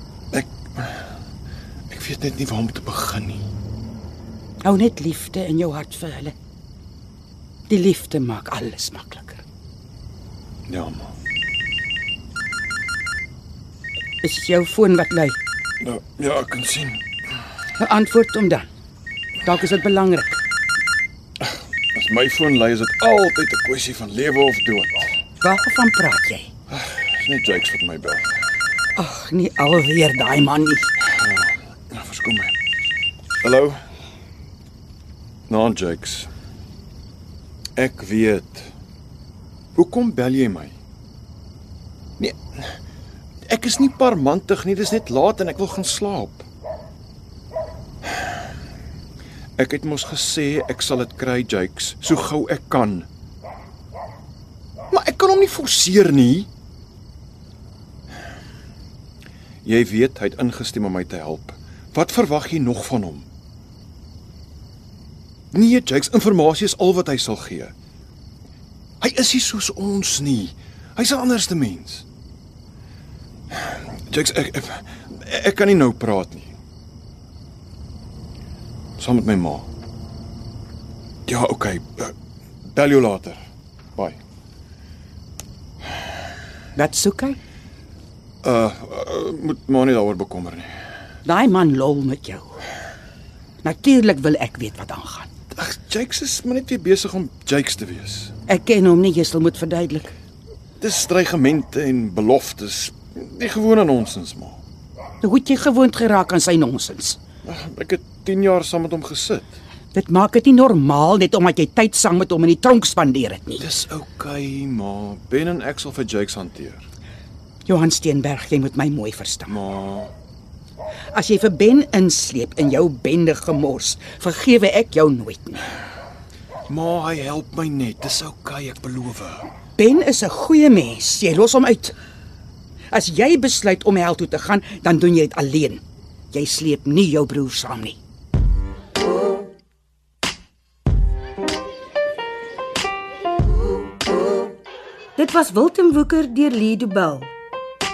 Ek ek weet net nie waar om te begin nie. Hou net liefde in jou hart vir hulle. Die liefde maak alles makliker. Ja, maar. Dis jou foon wat lui. Nou, ja, ek kan sien. Antwoord hom dan. Dalk is dit belangrik. As my foon lui is dit altyd 'n kwessie van lewe of dood. Waarvan praat jy? Dis net jokes wat my bel. Ag, nie alweer daai man nie. Nou, verskom my. Hallo. Nou, Jakes. Ek weet. Hoekom bel jy my? Nee. Ek is nie parmantig nie, dis net laat en ek wil gaan slaap. Ek het mos gesê ek sal dit kry, Jakes, so gou ek kan. Maar ek kan hom nie forceer nie. Jy weet hy het ingestem om my te help. Wat verwag jy nog van hom? Nee, Jakes, inligting is al wat hy sal gee. Hy is nie soos ons nie. Hy's 'n anderste mens. Jakes, ek, ek ek kan nie nou praat nie. Saam met my ma. Ja, okay. eh, Bel jou later. Bye. Wat soek hy? Uh, uh moet maar nie daaroor bekommer nie. Daai man lol met jou. Natuurlik wil ek weet wat aangaan. Ag, Jakes is maar net weer besig om Jakes te wees. Ek ken hom nie, jy sal moet verduidelik. Dis dreigemente en beloftes. Nie gewoon aan ons ons maar. Nou Hoe het jy gewoond geraak aan sy nonsens? Ag, Ek het 10 jaar saam met hom gesit. Dit maak dit nie normaal net omdat jy tyd saam met hom in die tronk spandeer het nie. Dis oukei, okay, ma. Ben en ek sal vir Jakes hanteer. Johan Steenberg, jy moet my mooi verstaan. Ma, As jy vir Ben insleep in jou bende gemors, vergewe ek jou nooit nie. ma, hy help my net. Dis oukei, okay, ek beloof. Ben is 'n goeie mens. Jy los hom uit. As jy besluit om hel toe te gaan, dan doen jy dit alleen. Jy sleep nie jou broer saam nie. Dit was Wilten Woeker deur Lee Du Bell.